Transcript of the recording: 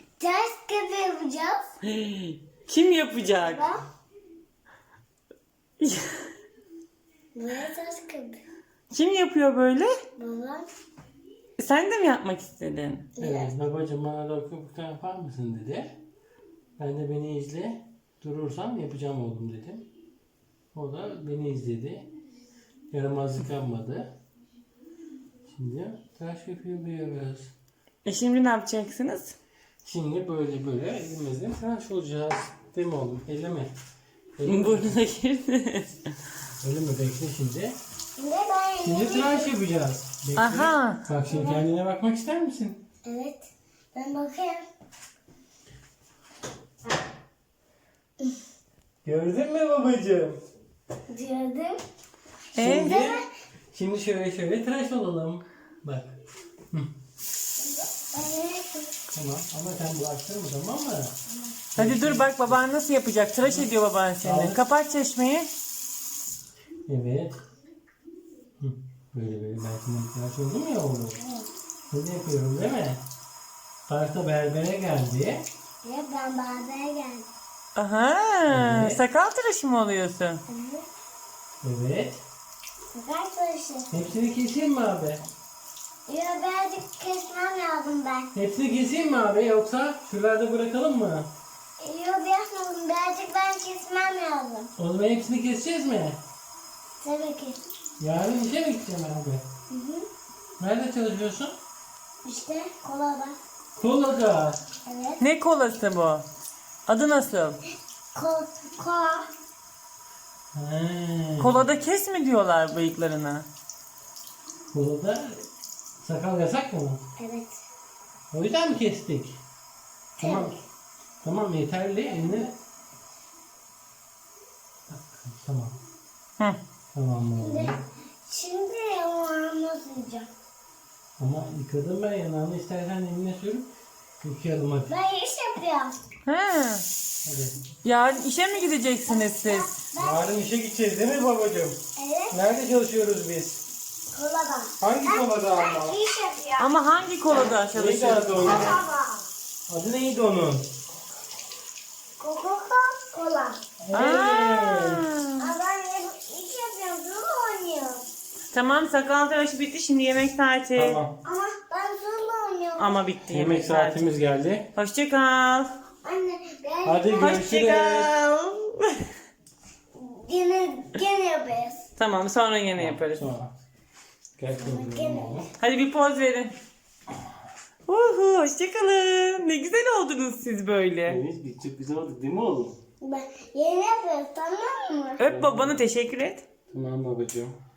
Ters gibi yapacağız. Kim yapacak? Bak. Böyle ters gibi. Kim yapıyor böyle? Baba. Sen de mi yapmak istedin? Evet babacığım bana doktorluktan yapar mısın dedi. Ben de beni izle. Durursan yapacağım oğlum dedim. O da beni izledi. Yaramazlık yapmadı. Şimdi tıraş yapıyoruz. E şimdi ne yapacaksınız? Şimdi böyle böyle elimizle tıraş olacağız. Değil mi oğlum? Elleme. Elleme. Burnuna girdi. Elleme bekle şimdi. Şimdi ben Şimdi tıraş yapacağız. Bekle. Aha. Bak şimdi kendine bakmak ister misin? Evet. Ben bakayım. Gördün mü babacığım? E, Şimdi, şimdi şöyle şöyle tıraş olalım. Bak. Tamam ama sen bulaştırma tamam mı? hadi dur bak baban nasıl yapacak. Tıraş ediyor baban seni. Kapat çeşmeyi. Evet. Hı. Böyle böyle ben şimdi tıraş oldum ya oğlum. Şimdi yapıyorum değil mi? Parkta berbere geldi. Ve ben berbere geldim. Aha. Evet. Sakal tıraşı mı oluyorsun? Evet. Evet. Sakal tıraşı. Hepsini keseyim mi abi? Ya birazcık kesmem lazım ben. Hepsini keseyim mi abi yoksa şuralarda bırakalım mı? Yok yapmadım. Birazcık ben kesmem lazım. O zaman hepsini keseceğiz mi? Tabii ki. Yarın işe mi gideceğim abi? Hı hı. Nerede çalışıyorsun? İşte kola bak. Kolada. Evet. Ne kolası bu? Adı nasıl? Ko kola. He. Kolada kes mi diyorlar bıyıklarına? Kolada sakal yasak mı? Evet. O yüzden mi kestik? Tamam. Tamam yeterli. Elini... Tamam. Hı. Tamam. Şimdi, şimdi yanağımı süreceğim. Ama yıkadım ben yanağını. İstersen eline sür. Yıkayalım hadi. Ben iş yapıyorum. Ha. hadi. Yarın işe mi gideceksiniz siz? Yarın işe gideceğiz değil mi babacığım? Evet. Nerede çalışıyoruz biz? Kolada. Hangi kolada ama? Ben iş yapıyorum. Ama hangi kolada Neydi çalışıyorsunuz? adı onun? Baba. Adı neydi onun? Coca-Cola. Aa. Aa, ben de iş yapıyorum. Zula oynuyorum. Tamam sakal tıraşı bitti şimdi yemek saati. Tamam. Ama ben zula oynuyorum. Ama bitti yemek, Yemek saati. saatimiz geldi. Hoşça kal. Anne ben Hadi Hoşça görüşürüz. kal. gene, gene yapıyoruz. tamam sonra yine yaparız. Sonra. Gel kızım. Hadi bir poz verin. Uhu, hoşçakalın. Ne güzel oldunuz siz böyle. Evet, biz çok güzel olduk değil mi oğlum? Ben yeni yapıyoruz tamam mı? Öp babana teşekkür et. Tamam babacığım.